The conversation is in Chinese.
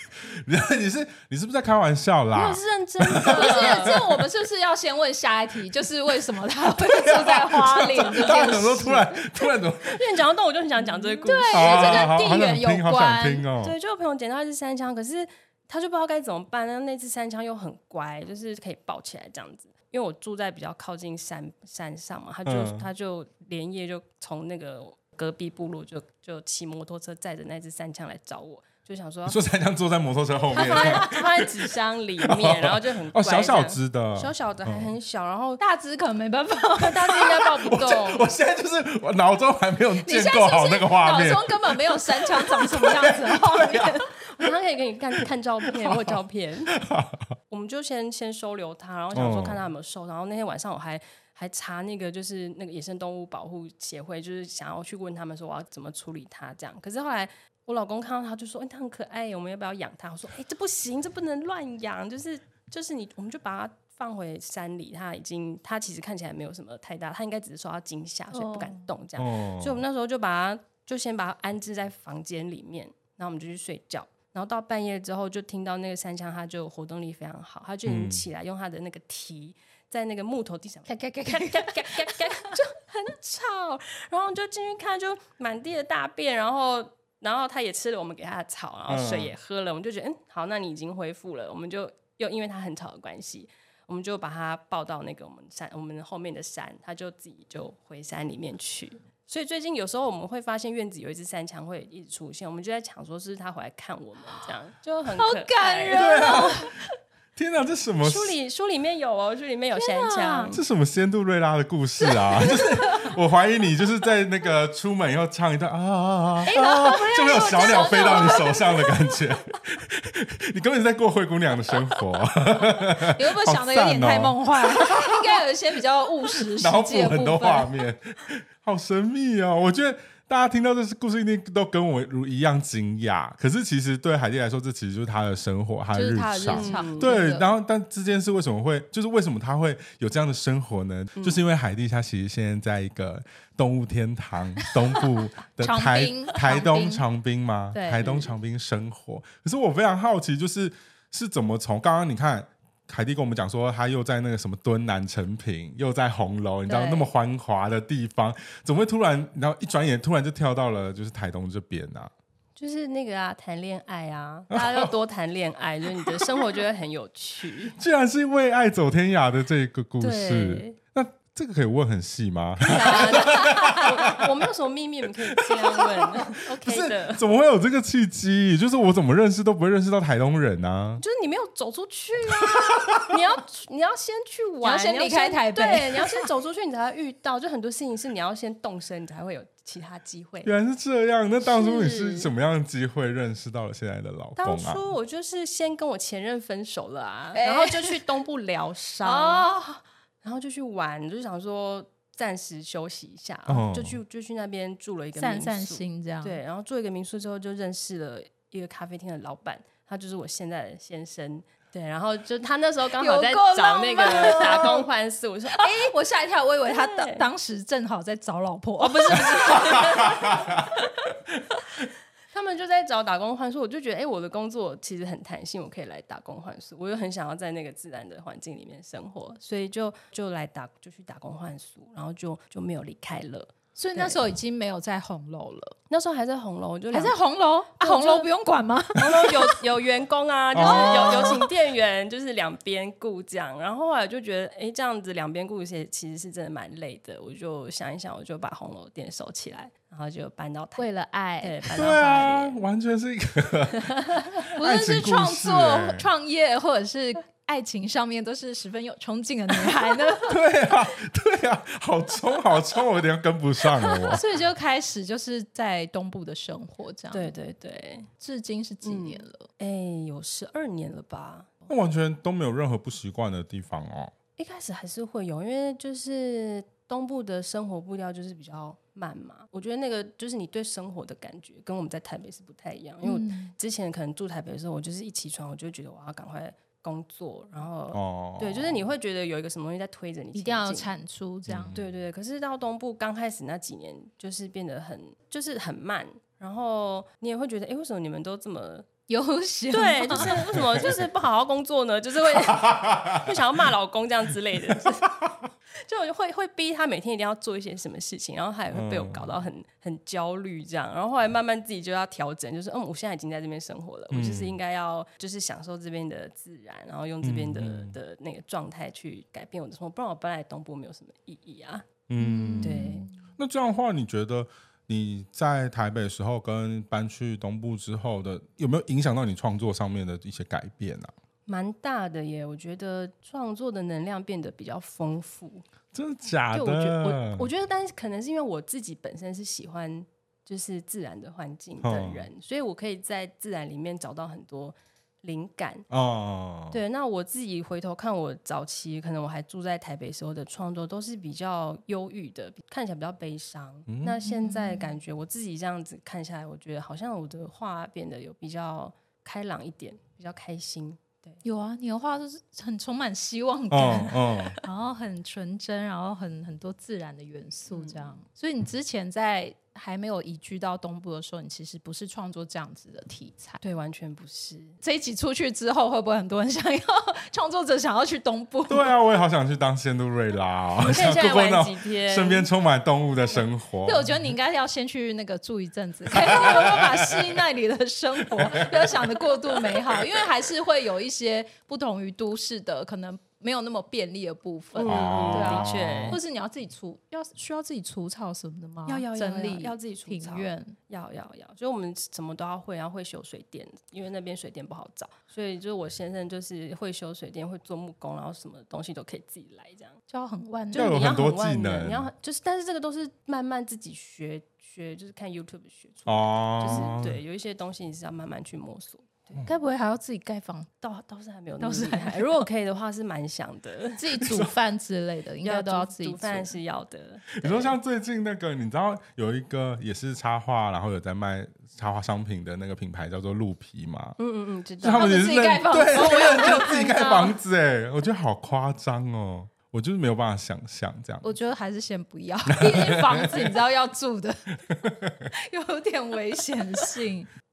到， 你是你是不是在开玩笑没有啦？是认真的，不 是， 这我们是不是要先问下一题？就是为什么他会住在花莲这啊 大件家想说突事？然突然怎么？因为你讲到动物，我就很想讲这个故事。对因为这跟啊地好想缘有听，好想关听哦。对，就有朋友捡到一支山枪，可是他就不知道该怎么办。然后那支山枪又很乖，就是可以抱起来这样子。因为我住在比较靠近山山上嘛，他就、嗯他就连夜就从那个隔壁部落就就骑摩托车载着那支山枪来找我，就想说你说才像坐在摩托车后他面放 在他放在纸箱里面，然后就很哦，乖小小这样只嗯的，小小的还很小，然 后大只可能没办法，大只应该抱不我这动。我现在就是我脑中还没有你建现在是构好不那是个画脑面，啊中根本没有山墙长什么样子的画面？我他可以给你看看照片，我有 照片。我们就先先收留它，然后想说嗯看它有没有瘦。然后那天晚上我还还查那个就是那个野生动物保护协会，就是想要去问他们说我要怎么处理它这样。可是后来。我老公看到它就说：“哎、它很可爱耶，我们要不要养它？”我说：“哎、这不行，这不能乱养，就是就是你，我们就把它放回山里。它已经，它其实看起来没有什么太大，它应该只是受到惊吓，所以不敢动这样。哦所以我们那时候就把它就先把它安置在房间里面，然后我们就去睡觉。然后到半夜之后，就听到那个山羌，它就活动力非常好，它就已经起来用它的那个蹄在那个木头地上咔咔咔嘎嘎嘎嘎嘎，就很吵。然后就进去看，就满地的大便，然后然后它也吃了我们给它的草，然后水也喝了，我们就觉得嗯好，那你已经恢复了，我们就嗯又因为它很吵的关系。我们就把它抱到那个我们山，我们后面的山，它就自己就回山里面去。所以最近有时候我们会发现院子有一只山墙会一直出现，我们就在想说是它回来看我们，这样就很好可爱感人。对啊，天哪，这什么书里书里面有哦，书里面有山墙，这什么仙杜瑞拉的故事啊？就是我怀疑你就是在那个出门要唱一段啊啊啊啊，就没有小鸟飞到你手上的感觉。 你根本是在过灰姑娘的生活，啊你会不会想的有点太梦幻？应该有一些比较务实世哦脑补界的很多部画分。面，好神秘哦！我觉得大家听到这故事一定都跟我如一样惊讶。可是其实对海蒂来说，这其实就是她的生活，她就是他的日常日。常，对嗯真，的然后但这件事为什么会，就是为什么他会有这样的生活呢？嗯就是因为海蒂他其实现在在一个动物天堂东部的长台滨台长东滨长滨吗？对台东长滨生活。可是我非常好奇，就是是怎么从刚刚你看。海蒂跟我们讲说，他又在那个什么敦南成品，又在红楼，你知道对那么繁华的地方，怎么会突然，然后一转眼突然就跳到了就是台东这边啊？就是那个啊，谈恋爱啊，大家要多谈恋爱，就是你的生活就会很有趣。 居然是为爱走天涯的这个故事对。那这个可以问很细吗？我我没有什么秘密，你们可以 这样问不，OK 是，的。怎么会有这个契机？就是我怎么认识都不会认识到台东人啊。就是你没有走出去啊，你要你要先去你玩，要先你离开台北对，你要先走出去，你才会遇到。就很多事情是你要先动身，你才会有其他机会。原来是这样，那当初你是是什么样的机会认识到了现在的老当公啊？初我就是先跟我前任分手了啊，哎然后就去东部疗伤，哦，然后就去玩，就想说暂时休息一下，哦就去就去那边住了一个散民散宿心这样。对，然后住一个民宿之后，就认识了一个咖啡厅的老板，他就是我现在的先生。对，然后就他那时候刚好在有够找那浪漫个哦打工换宿， 我说哎、我吓一跳，我以为他当对当时正好在找老婆，哦，不是不是，他们就在找打工换宿，我就觉得，哎、我的工作其实很弹性，我可以来打工换宿，我又很想要在那个自然的环境里面生活，所以就就来打就去打工换宿，然后就就没有离开了。 所以那时候已经没有在红楼了，那时候还在红楼，我就还两在红楼啊？对我红楼就不用管吗？红楼有有员工啊，就是哦有有请店员，就是两边顾这样。然后后来我就觉得，哎、这样子两边顾其实其实是真的蛮累的，我就想一想，我就把红楼店收起来，然后就搬到台为了爱，对，搬到对花啊莲。，完全是一个无爱论情是故创事作、哎创业或者是爱情上面，都是十分有冲劲的女孩 呢。对啊，对啊，好冲好冲，我有点跟不上了 我。所以就开始就是在东部的生活，这样。对，对对，至今是几年了？哎、有十二年了吧？那完全都没有任何不习惯的地方哦。一开始还是会有，因为就是东部的生活步调就是比较慢嘛。我觉得那个就是你对生活的感觉跟我们在台北是不太一样，因为我嗯，之前可能住台北的时候，我就是一起床我就觉得我要赶快工作，然后、哦，对，就是你会觉得有一个什么东西在推着你，一定要。产出这样。对对对，可是到东部刚开始那几年，就是变得很就是很慢，然后你也会觉得，哎，为什么你们都这么悠闲，对，就是为什么就是不好好工作 呢？就是会会想要骂老公这样之类的， 就是就我就会会逼他每天一定要做一些什么事情，然后他也会被嗯我搞到很很焦虑这样，然后后来慢慢自己就要调整，就是嗯，我现在已经在这边生活了，我嗯就是应该要就是享受这边的自然，然后用这边的、嗯嗯的那个状态去改变我的生活，不然我搬来东部没有什么意义啊。嗯，对，那这样的话，你觉得你在台北时候跟搬去东部之后的，有没有影响到你创作上面的一些改变啊？蛮大的耶，我觉得创作的能量变得比较丰富。真的假就我觉的？我我觉得，但是可能是因为我自己本身是喜欢就是自然的环境的哦人，所以我可以在自然里面找到很多灵感。哦， 对，那我自己回头看我早期，可能我还住在台北时候的创作，都是比较忧郁的，看起来比较悲伤。那现在感觉我自己这样子看下来，我觉得好像我的画变得有比较开朗一点，比较开心。 有啊，你的话就是很充满希望感，哦哦， 然后很纯真，然后很很多自然的元素这样。所以你之前在还没有移居到东部的时候，你其实不是创作这样子的题材。对，完全不是。这一集出去之后，会不会很多人想要创作者想要去东部？对啊，我也好想去当仙杜瑞拉、哦，可以 想下来过过那玩种几天，身边充满动物的生活。对，我觉得你应该要先去那个住一阵子， 看看有没有把适应那里的生活不要想的过度美好，因为还是会有一些不同于都市的，可能没有那么便利的部分，嗯哦对啊的确或是你要自己除，要需要自己除草什么的吗？要要整理要要自己除庭草院，要要要，所以我们什么都要会，然后会修水电，因为那边水电不好找，所以就是我先生就是会修水电，会做木工，然后什么东西都可以自己来，这样就要很万就要是有你要很多万技能能你要很就是，但是这个都是慢慢自己学学，就是看 YouTube 学出来，哦，就是，对，有一些东西你是要慢慢去摸索。该不会还要自己盖房、倒倒是还没有那倒么是厉还害，没有如果可以的话是蛮想的，自己煮饭之类的，应该都要煮自己煮饭是要的，你说像最近那个，你知道有一个也是插画，然后有在卖插画商品的那个品牌叫做鹿皮嘛，嗯嗯嗯， 知就他道。们也是自己盖房子对，我有他们自己看盖到 房子哎，我觉得好夸张哦，我就是没有办法想象这样。我觉得还是先不要， 毕竟房子你知道要住的，有点危险性。